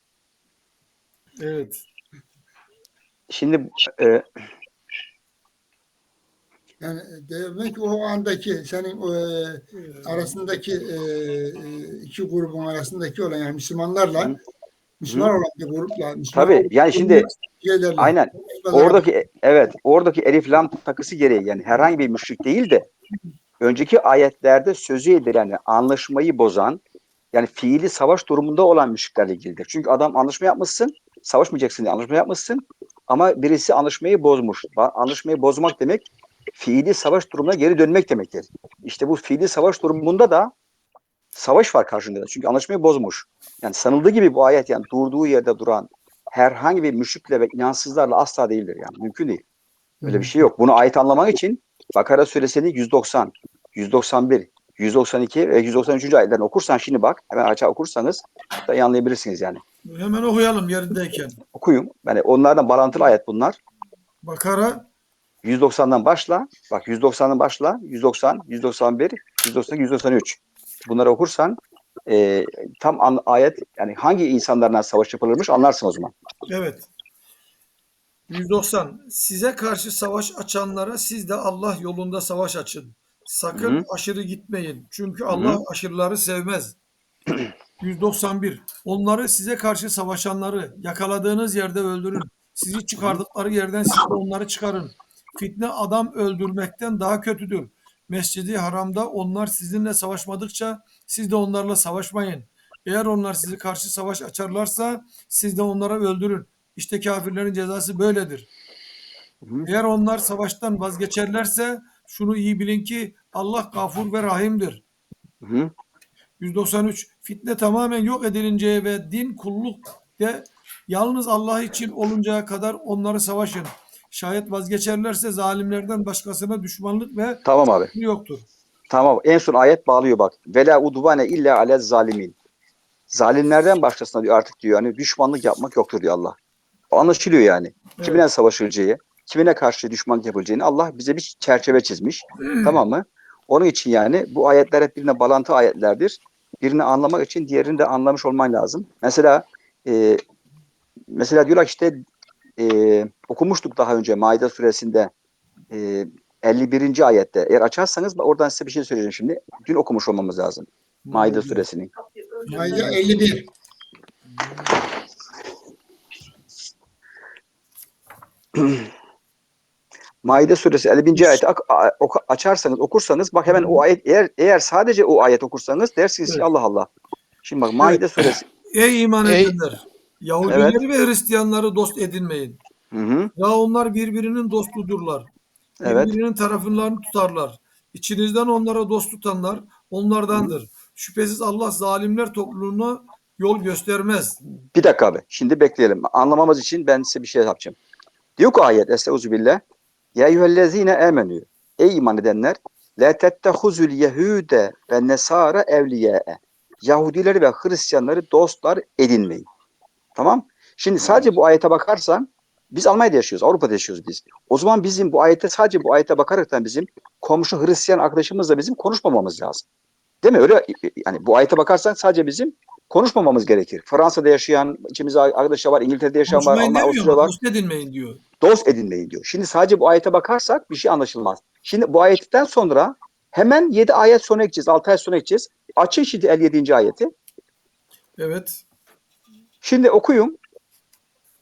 Evet. Şimdi e, Yani demek ki o andaki senin e, arasındaki e, e, iki grubun arasındaki olan yani Müslümanlarla Hı. Müslüman olan bir grupla Müslüman tabii yani şimdi şeylerle aynen oradaki evet oradaki elif lam takısı gereği yani herhangi bir müşrik değil de önceki ayetlerde sözü edilen yani anlaşmayı bozan yani fiili savaş durumunda olan müşriklerle ilgilidir. Çünkü adam anlaşma yapmışsın, savaşmayacaksın diye anlaşma yapmışsın ama birisi anlaşmayı bozmuş. Anlaşmayı bozmak demek fiili savaş durumuna geri dönmek demektir. İşte bu fiili savaş durumunda da savaş var karşında. Çünkü anlaşmayı bozmuş. Yani sanıldığı gibi bu ayet yani durduğu yerde duran herhangi bir müşrikle ve inansızlarla asla değildir yani. Mümkün değil. Öyle bir şey yok. Bunu ayet anlamak için Bakara suresinin 190, 191, 192 ve 193. ayetlerini okursan şimdi bak hemen aşağı okursanız da iyi anlayabilirsiniz yani. Hemen okuyalım yerindeyken. Okuyun. Yani onlardan bağlantılı ayet bunlar. Bakara 190'dan başla. Bak 190'dan başla. 190, 191, 192, 193. Bunları okursan e, tam an, ayet yani hangi insanlarla savaş yapılırmış anlarsın o zaman. evet. 190. Size karşı savaş açanlara siz de Allah yolunda savaş açın. Sakın Hı hı. aşırı gitmeyin. Çünkü. Allah aşırıları sevmez. 191. Onları size karşı savaşanları yakaladığınız yerde öldürün. Sizi çıkardıkları yerden siz de onları çıkarın. Fitne adam öldürmekten daha kötüdür. Mescidi haramda onlar sizinle savaşmadıkça siz de onlarla savaşmayın. Eğer onlar sizi karşı savaş açarlarsa siz de onlara öldürün. İşte kafirlerin cezası böyledir. Eğer onlar savaştan vazgeçerlerse şunu iyi bilin ki Allah gafur ve rahimdir. Hı hı. 193. Fitne tamamen yok edilinceye ve din kulluk de yalnız Allah için oluncaya kadar onları savaşın. Şayet vazgeçerlerse zalimlerden başkasına düşmanlık ve Tamam abi. yoktur. Tamam. En son ayet bağlıyor bak. Vela udvane illa alel zalimin. Zalimlerden başkasına diyor artık diyor. Hani düşmanlık yapmak yoktur diyor Allah. Anlaşılıyor yani. Evet. Kimine savaşılacağı, kimine karşı düşmanlık yapılacağını Allah bize bir çerçeve çizmiş. tamam mı? Onun için yani bu ayetler hep birbirine bağlantı ayetlerdir. Birini anlamak için diğerini de anlamış olman lazım. Mesela e, mesela diyorlar işte e, okumuştuk daha önce Maide suresinde e, 51. ayette. Eğer açarsanız oradan size bir şey söyleyeceğim şimdi. Dün okumuş olmamız lazım. Maide suresini. Maide 51. Maide suresi 50. ayeti açarsanız okursanız bak hemen o ayet eğer eğer sadece o ayet okursanız dersiniz ki Evet. Allah Allah. Şimdi bak Maide suresi. Ey iman edenler! Yahudileri ve Hristiyanları dost edinmeyin. Hı hı. Ya onlar birbirinin dostudurlar. Evet. Birbirinin taraflarını tutarlar. İçinizden onlara dost tutanlar onlardandır. Şüphesiz Allah zalimler topluluğuna yol göstermez. Bir dakika abi. Şimdi bekleyelim. Anlamamız için ben size bir şey yapacağım. Diyor ki ayet Estağfirullah. Ya eyyühellezine emenü. Ey iman edenler. La tettehuzul yehude ve nesara evliyae. Yahudileri ve Hristiyanları dostlar edinmeyin. Tamam? Şimdi sadece bu ayete bakarsan biz Almanya'da yaşıyoruz, Avrupa'da yaşıyoruz biz. O zaman bizim bu ayete sadece bu ayete bakaraktan bizim komşu Hristiyan arkadaşımızla bizim konuşmamamız lazım. Değil mi? Öyle yani bu ayete bakarsan sadece bizim konuşmamamız gerekir. Fransa'da yaşayan içimizde arkadaşlar var, İngiltere'de yaşayan var, demiyor Avusturya'da ama var. dost edinmeyin diyor. Dost edinmeyin diyor. Şimdi sadece bu ayete bakarsak bir şey anlaşılmaz. Şimdi bu ayetten sonra hemen 7 ayet sonra gideceğiz, 6 ayet sonra gideceğiz. Açın şimdi 57. ayeti. Evet. Şimdi okuyun.